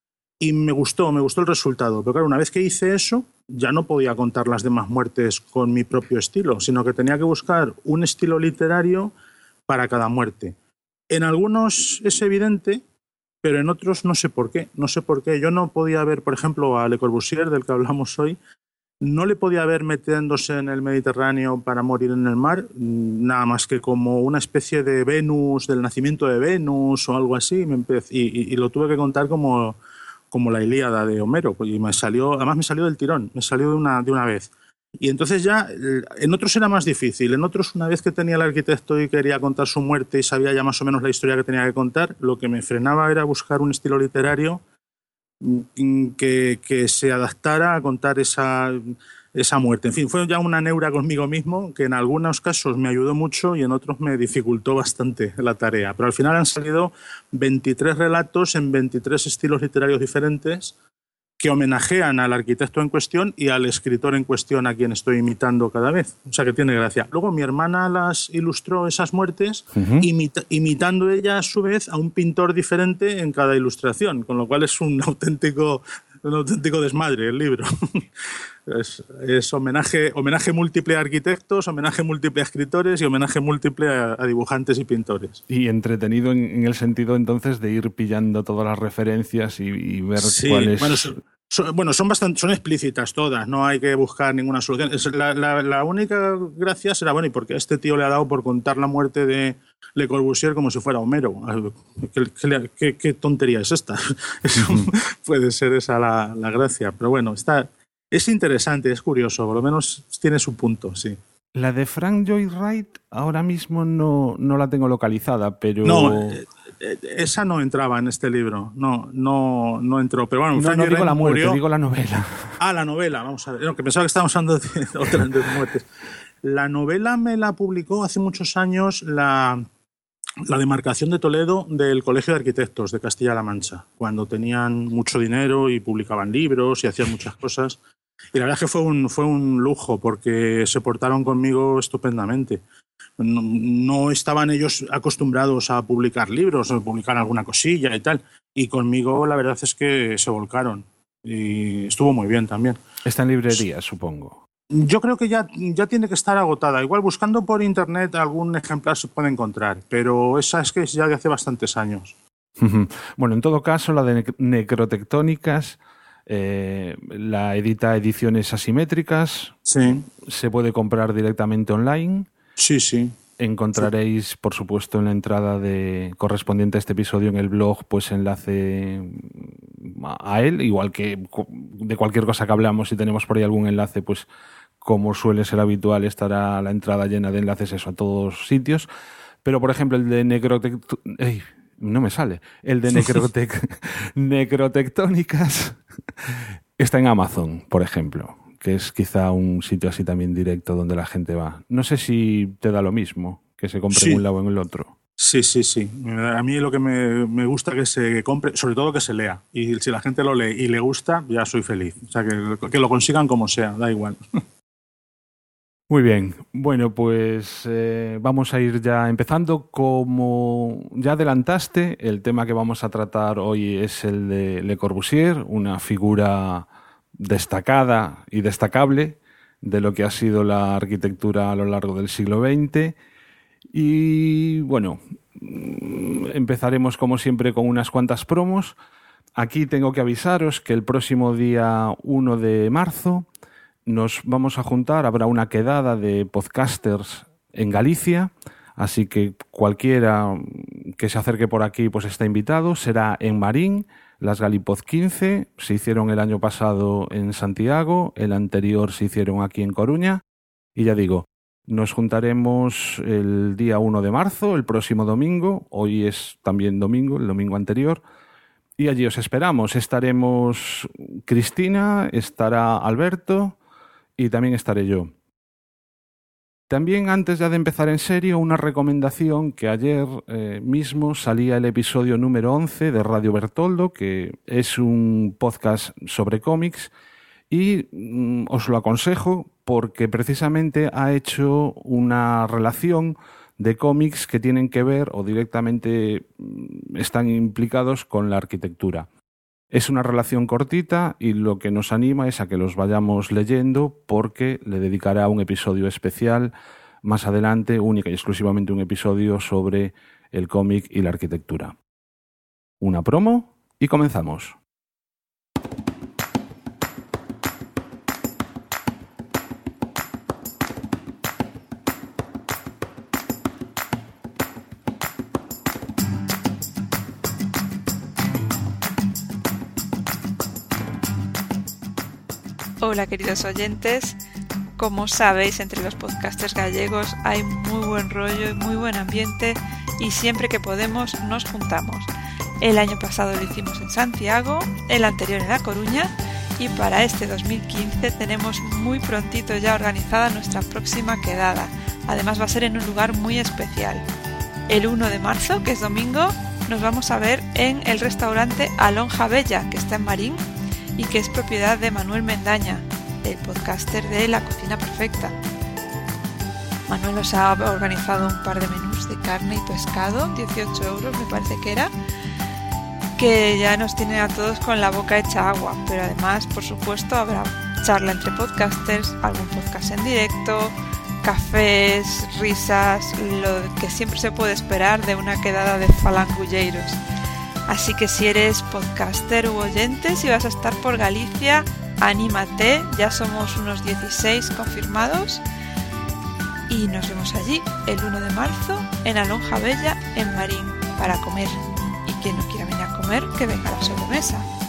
y me gustó, me gustó el resultado. Pero claro, una vez que hice eso, ya no podía contar las demás muertes con mi propio estilo, sino que tenía que buscar un estilo literario para cada muerte. En algunos es evidente, pero en otros no sé por qué. No sé por qué. Yo no podía ver, por ejemplo, a Le Corbusier, del que hablamos hoy, no le podía ver metiéndose en el Mediterráneo para morir en el mar, nada más que como una especie de Venus, del nacimiento de Venus o algo así, y lo tuve que contar como como la Ilíada de Homero, pues, y me salió, además me salió del tirón, me salió de una, de una vez. Y entonces ya, eh, en otros era más difícil, en otros una vez que tenía el arquitecto y quería contar su muerte y sabía ya más o menos la historia que tenía que contar, lo que me frenaba era buscar un estilo literario mm, que, que se adaptara a contar esa, esa muerte. En fin, fue ya una neura conmigo mismo que en algunos casos me ayudó mucho y en otros me dificultó bastante la tarea. Pero al final han salido 23 relatos en 23 estilos literarios diferentes que homenajean al arquitecto en cuestión y al escritor en cuestión a quien estoy imitando cada vez. O sea que tiene gracia. Luego mi hermana las ilustró esas muertes, imitando ella a su vez a un pintor diferente en cada ilustración, con lo cual es un auténtico un auténtico desmadre el libro. es, homenaje, homenaje múltiple a arquitectos, homenaje múltiple a escritores y homenaje múltiple a, dibujantes y pintores. Y entretenido en, el sentido entonces de ir pillando todas las referencias y, ver cuáles... Bueno, son, bueno, son bastante, son explícitas todas, no hay que buscar ninguna solución. la, única gracia será, bueno, ¿y porque este tío le ha dado por contar la muerte de, le Corbusier como si fuera Homero. ¿Qué, tontería es esta? puede ser esa la, gracia. Pero bueno, está, es interesante, es curioso, por lo menos tiene su punto, sí. La de Frank Lloyd Wright ahora mismo no, no la tengo localizada, pero... No, eh, esa no entraba en este libro, no, no, no entró. Pero bueno, no, no digo la muerte, digo la novela. Ah, la novela, vamos a ver. No, que pensaba que estábamos hablando de otras muertes. La novela me la publicó hace muchos años la, la demarcación de Toledo del Colegio de Arquitectos de Castilla-La Mancha, cuando tenían mucho dinero y publicaban libros y hacían muchas cosas. Y la verdad es que fue un, fue un lujo porque se portaron conmigo estupendamente. No, estaban ellos acostumbrados a publicar libros o publicar alguna cosilla y tal. Y conmigo la verdad es que se volcaron. Y estuvo muy bien también. Está en librería, supongo. Yo creo que ya, ya tiene que estar agotada. Igual buscando por internet algún ejemplar se puede encontrar, pero esa es que es ya de hace bastantes años. Bueno, en todo caso, la de necrotectónicas eh, la edita ediciones asimétricas. Sí. Se puede comprar directamente online. Sí, sí. Encontraréis, por supuesto, en la entrada de correspondiente a este episodio en el blog, pues enlace a él, igual que de cualquier cosa que hablamos, si tenemos por ahí algún enlace, pues como suele ser habitual, estará la entrada llena de enlaces eso a todos sitios. Pero, por ejemplo, el de Necrotect... no me sale. El de necrotec... Necrotectónicas está en Amazon, por ejemplo, que es quizá un sitio así también directo donde la gente va. No sé si te da lo mismo, que se compre en un lado o en el otro. Sí, sí, sí. A mí lo que me, me, gusta que se compre, sobre todo que se lea. Y si la gente lo lee y le gusta, ya soy feliz. O sea, que, que lo consigan como sea, da igual. Muy bien, bueno, pues eh, vamos a ir ya empezando. Como ya adelantaste, el tema que vamos a tratar hoy es el de Le Corbusier, una figura destacada y destacable de lo que ha sido la arquitectura a lo largo del siglo XX. Y bueno, empezaremos como siempre con unas cuantas promos. Aquí tengo que avisaros que el próximo día 1 de marzo nos vamos a juntar, habrá una quedada de podcasters en Galicia, así que cualquiera que se acerque por aquí pues está invitado, será en Marín, las Galipod 15 se hicieron el año pasado en Santiago, el anterior se hicieron aquí en Coruña y ya digo, nos juntaremos el día 1 de marzo, el próximo domingo, hoy es también domingo, el domingo anterior, y allí os esperamos. Estaremos Cristina, estará Alberto, y también estaré yo. También antes ya de empezar en serio, una recomendación que ayer eh, mismo salía el episodio número 11 de Radio Bertoldo, que es un podcast sobre cómics, y mm, os lo aconsejo porque precisamente ha hecho una relación de cómics que tienen que ver o directamente mm, están implicados con la arquitectura. Es una relación cortita y lo que nos anima es a que los vayamos leyendo porque le dedicará un episodio especial más adelante, única y exclusivamente un episodio sobre el cómic y la arquitectura. Una promo y comenzamos. Hola queridos oyentes, como sabéis entre los podcasters gallegos hay muy buen rollo y muy buen ambiente y siempre que podemos nos juntamos. El año pasado lo hicimos en Santiago, el anterior en La Coruña y para este 2015 tenemos muy prontito ya organizada nuestra próxima quedada. Además va a ser en un lugar muy especial. El 1 de marzo, que es domingo, nos vamos a ver en el restaurante Alonja Bella, que está en Marín, y que es propiedad de Manuel Mendaña, el podcaster de La Cocina Perfecta. Manuel nos ha organizado un par de menús de carne y pescado, 18 euros me parece que era, que ya nos tiene a todos con la boca hecha agua, pero además, por supuesto, habrá charla entre podcasters, algún podcast en directo, cafés, risas, lo que siempre se puede esperar de una quedada de falangulleiros. Así que si eres podcaster u oyente, si vas a estar por Galicia, anímate, ya somos unos 16 confirmados. Y nos vemos allí el 1 de marzo en Alonja Bella, en Marín, para comer. Y quien no quiera venir a comer, que venga a la sobremesa.